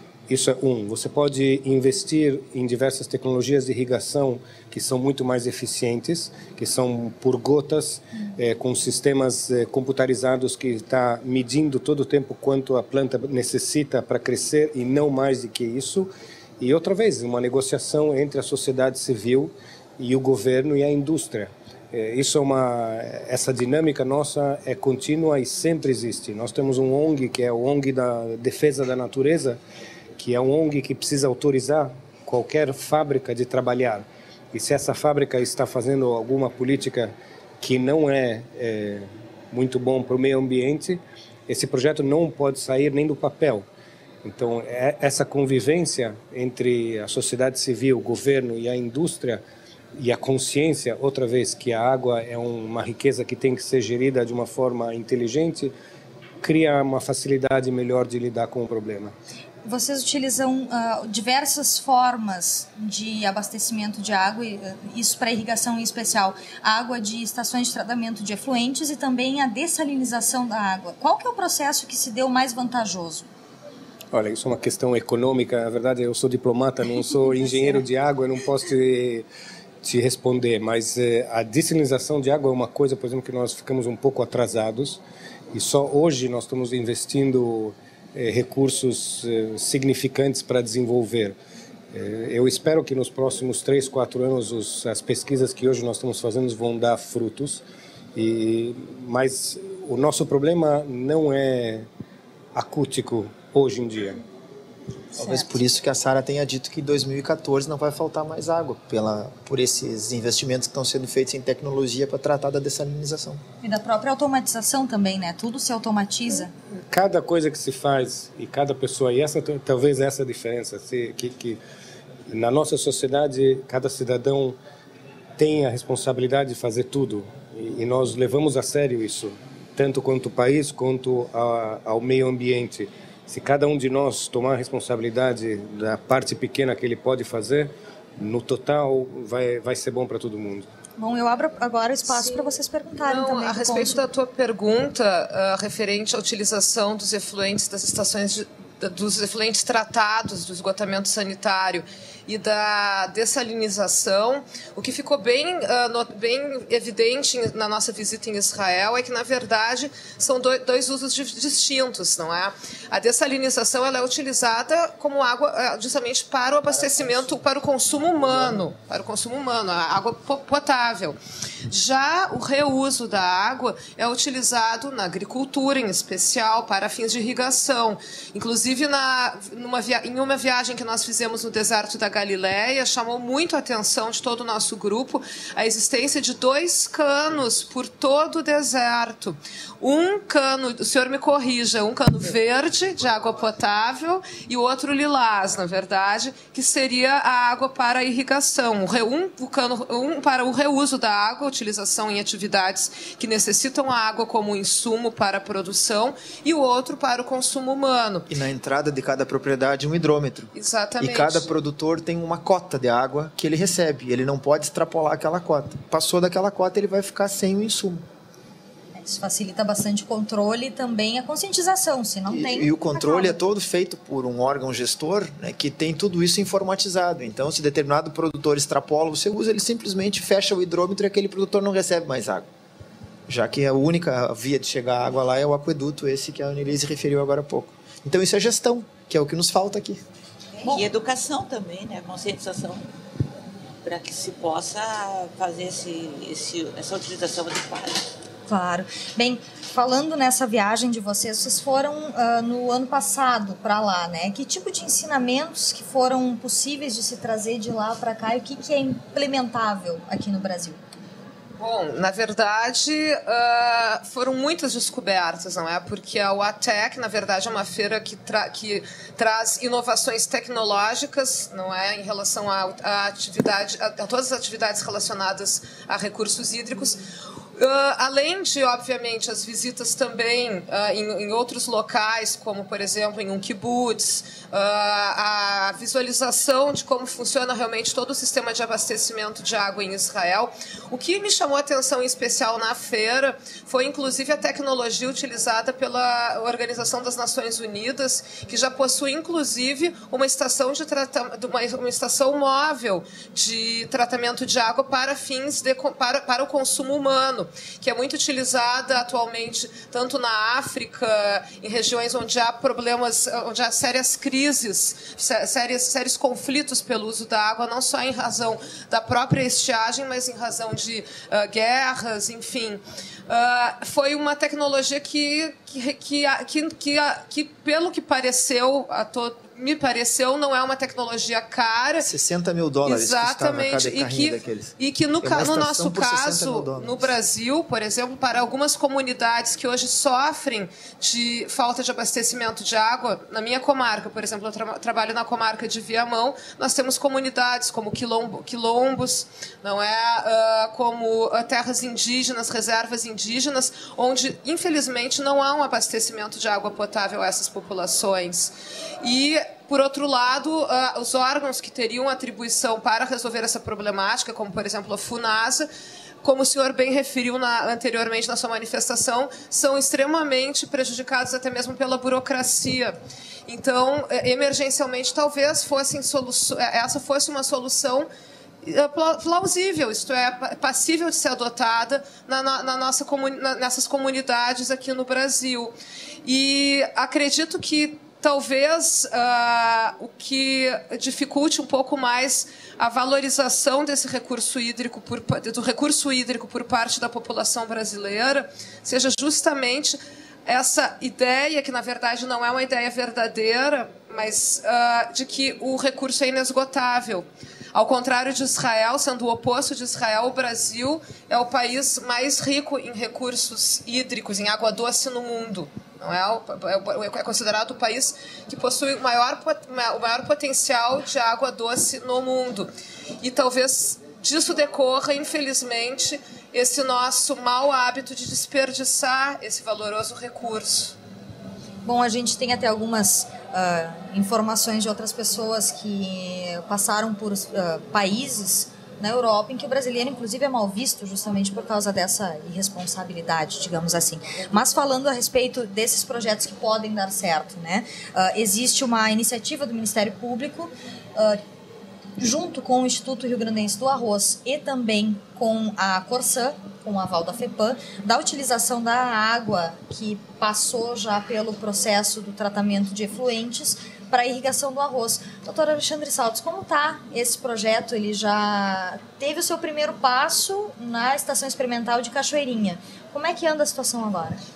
Isso é um. Você pode investir em diversas tecnologias de irrigação que são muito mais eficientes, que são por gotas, é, com sistemas é, computarizados que está medindo todo o tempo quanto a planta necessita para crescer e não mais do que isso. E outra vez, uma negociação entre a sociedade civil e o governo e a indústria. É, isso é uma essa dinâmica nossa é contínua e sempre existe. Nós temos um ONG que é o ONG da defesa da natureza que é um ONG que precisa autorizar qualquer fábrica de trabalhar. E se essa fábrica está fazendo alguma política que não é, é muito bom para o meio ambiente, esse projeto não pode sair nem do papel. Então, é essa convivência entre a sociedade civil, o governo e a indústria e a consciência, outra vez, que a água é uma riqueza que tem que ser gerida de uma forma inteligente, cria uma facilidade melhor de lidar com o problema. Vocês utilizam uh, diversas formas de abastecimento de água, isso para irrigação em especial, água de estações de tratamento de efluentes e também a dessalinização da água. Qual que é o processo que se deu mais vantajoso? Olha, isso é uma questão econômica. Na verdade, eu sou diplomata, não sou engenheiro de água, não posso te, te responder. Mas eh, a dessalinização de água é uma coisa, por exemplo, que nós ficamos um pouco atrasados E só hoje nós estamos investindo recursos eh, significantes para desenvolver. Eh, eu espero que nos próximos três, quatro anos os, as pesquisas que hoje nós estamos fazendo vão dar frutos. E, mas o nosso problema não é acútico hoje em dia. Talvez por isso que a Sara tenha dito que em 2014 não vai faltar mais água, pela, por esses investimentos que estão sendo feitos em tecnologia para tratar da dessalinização. E da própria automatização também, né? Tudo se automatiza. Cada coisa que se faz e cada pessoa, e essa talvez essa a diferença, se, que, que na nossa sociedade cada cidadão tem a responsabilidade de fazer tudo e, e nós levamos a sério isso, tanto quanto o país quanto a, ao meio ambiente se cada um de nós tomar a responsabilidade da parte pequena que ele pode fazer, no total vai, vai ser bom para todo mundo. Bom, eu abro agora espaço para vocês perguntarem Não, também. A respeito da tua pergunta uh, referente à utilização dos efluentes das estações de, dos efluentes tratados do esgotamento sanitário e da dessalinização, o que ficou bem, uh, no, bem evidente na nossa visita em Israel é que, na verdade, são dois, dois usos distintos, não é? A dessalinização ela é utilizada como água uh, justamente para o abastecimento, para o consumo humano, para o consumo humano, a água potável. Já o reuso da água é utilizado na agricultura, em especial, para fins de irrigação. Inclusive, na, numa via, em uma viagem que nós fizemos no deserto da Galileia, chamou muito a atenção de todo o nosso grupo a existência de dois canos por todo o deserto. Um cano, o senhor me corrija, um cano verde de água potável e o outro lilás, na verdade, que seria a água para a irrigação. Um, o cano, um para o reuso da água, utilização em atividades que necessitam a água como insumo para a produção, e o outro para o consumo humano. E na entrada de cada propriedade, um hidrômetro. Exatamente. E cada produtor tem uma cota de água que ele recebe. Ele não pode extrapolar aquela cota. Passou daquela cota, ele vai ficar sem o insumo. Isso facilita bastante o controle e também a conscientização, se não e, tem. E o controle é todo feito por um órgão gestor né, que tem tudo isso informatizado. Então, se determinado produtor extrapola seu uso, ele simplesmente fecha o hidrômetro e aquele produtor não recebe mais água. Já que a única via de chegar água lá é o aqueduto, esse que a Anelise referiu agora há pouco. Então, isso é gestão, que é o que nos falta aqui. Bom, e educação também, né? conscientização para que se possa fazer esse, esse, essa utilização adequada. Claro. Bem, falando nessa viagem de vocês, vocês foram uh, no ano passado para lá, né? Que tipo de ensinamentos que foram possíveis de se trazer de lá para cá e o que, que é implementável aqui no Brasil? Bom, na verdade, uh, foram muitas descobertas, não é? Porque a UATEC, na verdade, é uma feira que, tra que traz inovações tecnológicas, não é? Em relação à atividade, a, a todas as atividades relacionadas a recursos hídricos. Uh, além de, obviamente, as visitas também uh, em, em, outros locais, como, por exemplo, em um kibbutz, uh, a visualização de como funciona realmente todo o sistema de abastecimento de água em Israel. O que me chamou a atenção em especial na feira foi, inclusive, a tecnologia utilizada pela Organização das Nações Unidas, que já possui, inclusive, uma estação, de uma, uma estação móvel de tratamento de água para fins de, para, para o consumo humano que é muito utilizada atualmente tanto na África, em regiões onde há problemas, onde há sérias crises, sérios, sérios conflitos pelo uso da água, não só em razão da própria estiagem, mas em razão de uh, guerras, enfim. Uh, foi uma tecnologia que, que, que, que, que, pelo que pareceu a todo me pareceu, não é uma tecnologia cara. 60 mil dólares. Exatamente. e, que, e que no, é no nosso caso, no Brasil, por exemplo, para algumas comunidades que hoje sofrem de falta de abastecimento de água, na minha comarca, por exemplo, eu tra trabalho na comarca de Viamão, nós temos comunidades como quilombo, quilombos, não é, uh, como uh, terras indígenas, reservas indígenas, onde infelizmente não há um abastecimento de água potável a essas populações. E por outro lado, uh, os órgãos que teriam atribuição para resolver essa problemática, como por exemplo a FUNASA, como o senhor bem referiu na, anteriormente na sua manifestação, são extremamente prejudicados até mesmo pela burocracia. Então, emergencialmente, talvez fossem essa fosse uma solução é, plausível, isto é, passível de ser adotada na, na, na nossa na, nessas comunidades aqui no Brasil. E acredito que talvez uh, o que dificulte um pouco mais a valorização desse recurso hídrico por, do recurso hídrico por parte da população brasileira seja justamente essa ideia que na verdade não é uma ideia verdadeira, mas uh, de que o recurso é inesgotável. Ao contrário de Israel, sendo o oposto de Israel, o Brasil é o país mais rico em recursos hídricos, em água doce no mundo. Não é, é considerado o país que possui o maior, o maior potencial de água doce no mundo. E talvez disso decorra, infelizmente, esse nosso mau hábito de desperdiçar esse valoroso recurso. Bom, a gente tem até algumas uh, informações de outras pessoas que passaram por uh, países na Europa em que o brasileiro, inclusive, é mal visto justamente por causa dessa irresponsabilidade, digamos assim. Mas falando a respeito desses projetos que podem dar certo, né? Uh, existe uma iniciativa do Ministério Público junto com o Instituto Rio Grandense do Arroz e também com a Corsã, com o aval da FEPAM, da utilização da água que passou já pelo processo do tratamento de efluentes para a irrigação do arroz. Doutor Alexandre Saltos, como está esse projeto? Ele já teve o seu primeiro passo na estação experimental de Cachoeirinha. Como é que anda a situação agora?